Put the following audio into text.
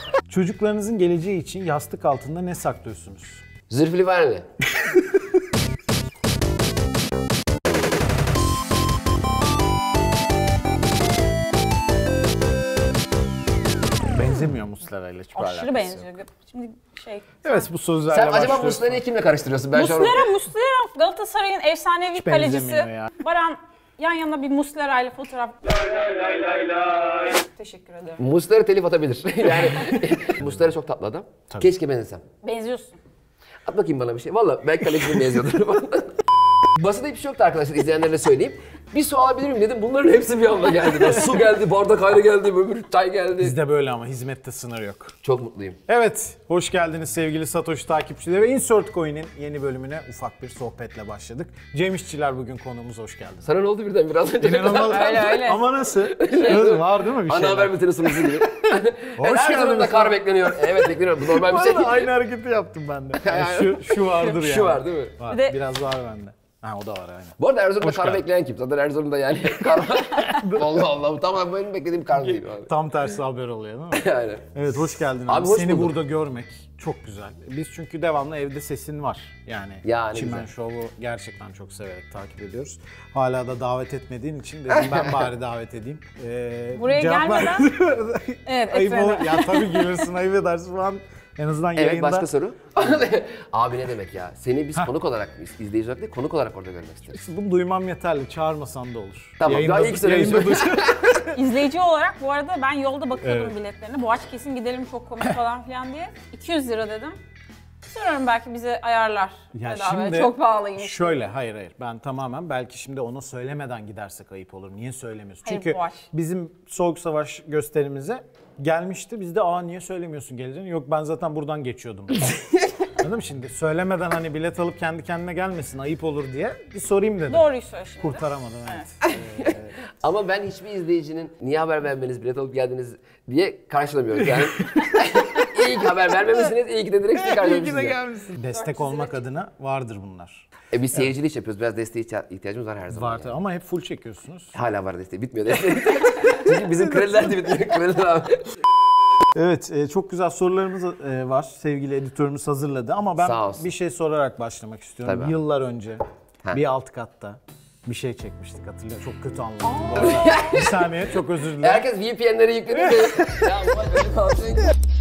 Çocuklarınızın geleceği için yastık altında ne saklıyorsunuz? Zülfü Livaneli. Benzemiyor Muslera'yla hiçbir Aşırı alakası yok. benziyor. Şimdi şey. Evet bu sözlerle Sen acaba başlıyorsun. Muslera'yı kimle karıştırıyorsun? Ben şu an- Muslera, Muslera Galatasaray'ın efsanevi kalecisi. benzemiyor ya. Baran yan yana bir Muslera ile fotoğraf. Teşekkür ederim. Muslera telif atabilir. yani Muslera çok tatlı adam. Keşke benzesem. Benziyorsun. At bakayım bana bir şey. Valla ben kalecinin benziyordur. Basında hiçbir şey yoktu arkadaşlar izleyenlere söyleyeyim. Bir su alabilir miyim dedim. Bunların hepsi bir anda geldi. Ben su geldi, bardak ayrı geldi, öbür çay geldi. Bizde böyle ama hizmette sınır yok. Çok mutluyum. Evet, hoş geldiniz sevgili Satoshi takipçileri. Insert Coin'in yeni bölümüne ufak bir sohbetle başladık. Cem İşçiler bugün konuğumuz, hoş geldiniz. Sana ne oldu birden biraz önce? Öyle, öyle. Ama nasıl? Var değil mi bir şey Ana şeyler? haber bülteni sunucusu gibi. Hoş Her geldiniz. Erzurum'da kar bekleniyor. Evet bekleniyor. Bu normal bir şey. Vallahi aynı hareketi yaptım ben de. Yani şu, şu vardır yani. Şu var değil mi? Var, Bir de- Biraz var bende. Ha o da var aynen. Bu arada Erzurum'da Hoş kar geldin. bekleyen kim? Zaten Erzurum'da yani kar var. Allah Allah. bu Tamam benim beklediğim kar değil abi. Tam tersi haber oluyor değil mi? Yani. Evet hoş geldin abi. Abi, hoş Seni bulduk. burada görmek çok güzel. Biz çünkü devamlı evde sesin var. Yani, Yani Çimen güzel. Show'u gerçekten çok severek takip ediyoruz. Hala da davet etmediğin için dedim ben bari davet edeyim. Ee, Buraya cevap ver- Evet, ayıp etmeden. olur. Ya tabii gelirsin ayıp edersin falan. En azından Evet yayında. başka soru. abi ne demek ya? Seni biz konuk olarak, biz izleyici olarak değil konuk olarak orada görmek isteriz. Bunu duymam yeterli. Çağırmasan da olur. Tamam, daha ilk söylemişim. yayında duş- İzleyici olarak bu arada ben yolda bakıyordum Evet. biletlerine. Bu aç kesin gidelim çok komik falan filan diye. 200 lira dedim. Soruyorum belki bize ayarlar. Ya bedava. şimdi çok pahalıymış. Şöyle hayır hayır ben tamamen belki şimdi onu söylemeden gidersek ayıp olur. Niye söylemiyorsun? Hayır, Çünkü bu var. bizim Soğuk Savaş gösterimize gelmişti. Biz de aa niye söylemiyorsun geleceğini? Yok ben zaten buradan geçiyordum. Anladın mı şimdi? Söylemeden hani bilet alıp kendi kendine gelmesin ayıp olur diye bir sorayım dedim. Doğruyu söyle şimdi. Kurtaramadım evet. Ama ben hiçbir izleyicinin niye haber vermeniz, bilet alıp geldiniz diye karşılamıyorum yani. iyi ki haber vermemişsiniz, iyi ki de direkt size karşılamışsınız. yani. Destek olmak adına vardır bunlar. E biz seyircilik yapıyoruz, biraz desteğe ihtiya- ihtiyacımız var her zaman. Var yani. ama hep full çekiyorsunuz. Hala var desteği, bitmiyor desteği. Çünkü bizim krediler de bitmiyor, krediler abi. Evet, e, çok güzel sorularımız e, var. Sevgili editörümüz hazırladı ama Sağ ben olsun. bir şey sorarak başlamak istiyorum. Tabii abi. Yıllar önce Ha. bir alt katta bir şey çekmiştik hatırlıyorum. Çok kötü anladım bu arada. bir saniye çok özür dilerim. Herkes VPN'leri yükledi de. ya vay böyle kalsın.